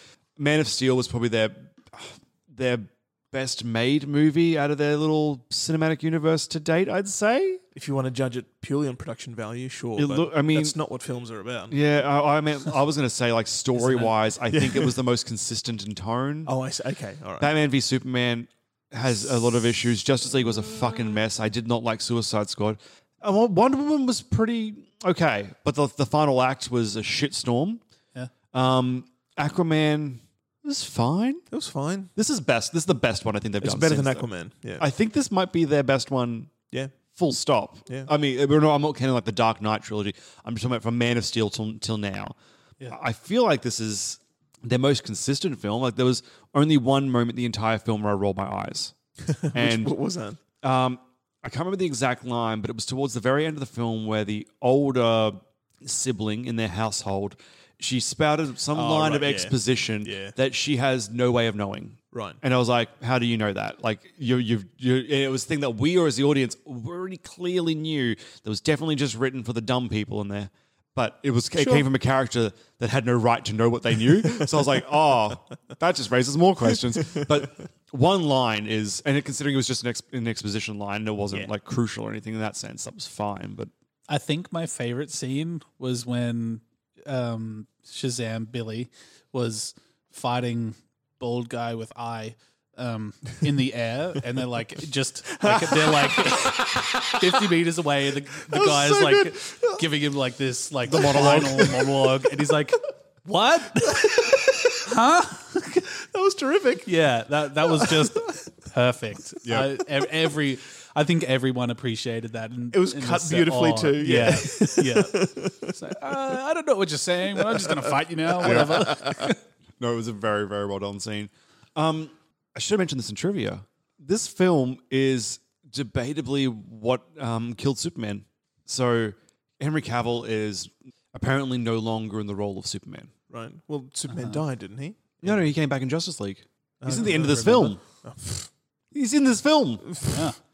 Man of Steel was probably their their best made movie out of their little cinematic universe to date. I'd say. If you want to judge it purely on production value, sure. It but look- I mean- that's not what films are about. Yeah, I, I mean, I was gonna say like story wise, I Yeah. think it was the most consistent in tone. Oh, I see. Okay, all right. Batman v Superman has a lot of issues. Justice League was a fucking mess. I did not like Suicide Squad. And Wo- Wonder Woman was pretty okay, but the, the final act was a shitstorm. Yeah. Um, Aquaman was fine. It was fine. This is best. This is the best one I think they've It's done. better than since then. Aquaman, yeah. I think this might be their best one. Yeah. Full stop. Yeah. I mean, eh, we're not, I'm not counting like the Dark Knight trilogy. I'm just talking about from Man of Steel till, till now. Yeah. I feel like this is their most consistent film. Like there was only one moment the entire film where I rolled my eyes. and what was that? Um, I can't remember the exact line, but it was towards the very end of the film where the older sibling in their household she spouted some Oh, line right, of yeah. exposition Yeah. that she has no way of knowing. Right. And I was like, how do you know that? Like, you, you've, you, and it was a thing that we or as the audience already clearly knew that was definitely just written for the dumb people in there. But it was, it Sure. came from a character that had no right to know what they knew. so I was like, oh, that just raises more questions. But one line is, and it, considering it was just an, ex, an exposition line, and it wasn't Yeah. like crucial or anything in that sense, that was fine. But I think my favorite scene was when um, Shazam Billy was fighting bald guy with eye um, in the air, and they're like just like, they're like fifty meters away. The, the was guy's so like good. giving him like this like The monologue. final monologue, and he's like, "What? huh? That was terrific. Yeah, that that was just perfect. Yeah. I- ev- every I think everyone appreciated that. And It was cut beautifully too, yeah. Oh, yeah. It's like, uh, I don't know what you're saying, but I'm just gonna fight you now. Whatever. no, it was a very, very well done scene. Um, I should have mentioned this in trivia. This film is debatably what um, killed Superman. So Henry Cavill is apparently no longer in the role of Superman. Right. Well, Superman died, didn't he? No, no, he came back in Justice League. He's I in don't the Uh, end of this remember. Oh, film. He's in this film.